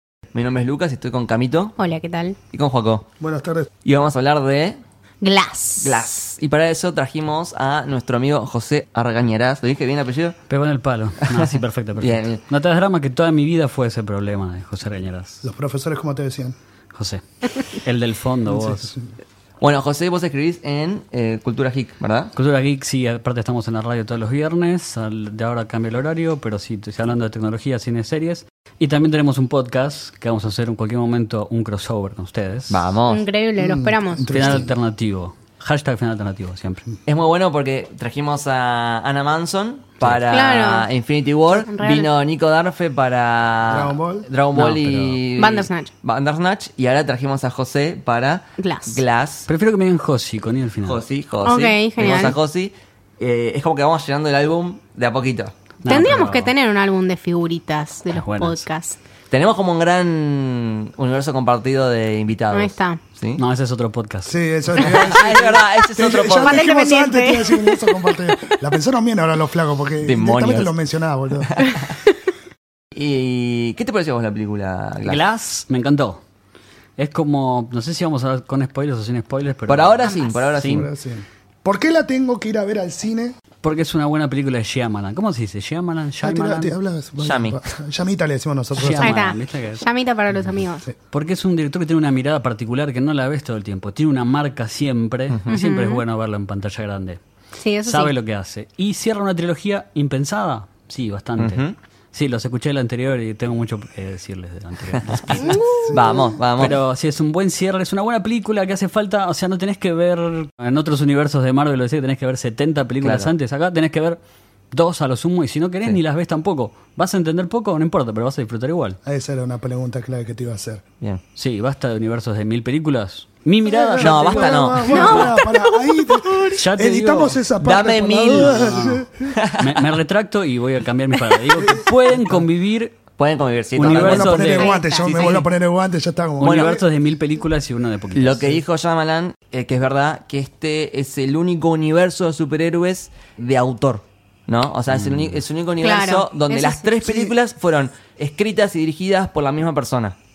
Mi nombre es Lucas y estoy con Camito Hola, ¿qué tal? y con Joaco. Buenas tardes. Y vamos a hablar de Glass. Glass. Y para eso trajimos a nuestro amigo José Argañarás. ¿Lo dije bien el apellido? Pegó en el palo. No, sí, perfecto, perfecto. Bien, bien. No te das drama que toda mi vida fue ese problema de José Reñeras. Los profesores, como te decían. José. El del fondo, vos. Bueno, José, vos escribís en eh, Cultura Geek, ¿verdad? Cultura Geek, sí, aparte estamos en la radio todos los viernes. al- de ahora cambia el horario, pero sí, estoy hablando de tecnología, cine, series. Y también tenemos un podcast que vamos a hacer en cualquier momento un crossover con ustedes. Vamos. Oh. Increíble, lo esperamos. Final alternativo. Hashtag final alternativo, siempre. Es muy bueno porque trajimos a Anna Manson para Claro. Infinity War. Real. Vino Nico Darfe para Dragon Ball. Dragon No, Ball y. pero- Bandersnatch. Bandersnatch. Y ahora trajimos a José para Glass. Glass. Prefiero que me digan Josi con I al final. Josi, Josi. Ok, genial. Trajimos a Josi. Eh, es como que vamos llenando el álbum de a poquito. No, Tendríamos pero- que tener un álbum de figuritas de los buenas. podcasts. Tenemos como un gran universo compartido de invitados. Ahí está. ¿Sí? No, ese es otro podcast. Sí, eso es. Ah, es verdad, ese es otro ya podcast. lo Patente dijimos antes, te iba a pendiente. decir, no se comparte. La pensaron bien ahora los flacos, porque Demonios. directamente los mencionaba, boludo. ¿Y qué te pareció a vos la película Glass? Glass. me encantó. Es como, no sé si vamos a hablar con spoilers o sin spoilers, pero... Por ahora sí, por ahora sí. Ahora sí. ¿Por qué la tengo que ir a ver al cine? Porque es una buena película de Shyamalan. ¿Cómo se dice? Shyamalan, Ah, te la- Shyamalan. te hablas- Yami. Yamita le decimos nosotros. Yami. Ahí Llamada, está. ¿viste que es? Llamita para los amigos. Sí. Porque es un director que tiene una mirada particular que no la ves todo el tiempo. Tiene una marca siempre. Y siempre es bueno verlo en pantalla grande. Sí, eso Sabe sí. lo que hace. Y cierra una trilogía impensada. Sí, bastante. Sí, los escuché el anterior y tengo mucho que decirles del anterior. Vamos, vamos. Pero sí, es un buen cierre, es una buena película que hace falta. O sea, no tenés que ver en otros universos de Marvel, lo decía que tenés que ver 70 películas Claro. antes. Acá tenés que ver dos a lo sumo y si no querés Sí. ni las ves tampoco. ¿Vas a entender poco? No importa, pero vas a disfrutar igual. Esa era una pregunta clave que te iba a hacer. Bien. Sí, basta de universos de mil películas. Mi mirada. No, ya te basta digo- no. Pará, pará, pará, ahí te- Ya te Editamos digo, esa parte. dame por la mil. duda. Me, me retracto y voy a cambiar mi palabra. Digo que pueden convivir Pueden convivir, sí, Me vuelvo Universo a totalmente. poner el de- guante, yo Sí, me sí. vuelvo a poner el guante, ya está como. universos de mil películas y uno de poquitos. Lo que dijo Shyamalan, eh, que es verdad, que este es el único universo de superhéroes de autor, ¿no? O sea, es el, uni- es el único universo Claro, donde eso las sí. tres Sí. películas fueron escritas y dirigidas por la misma persona.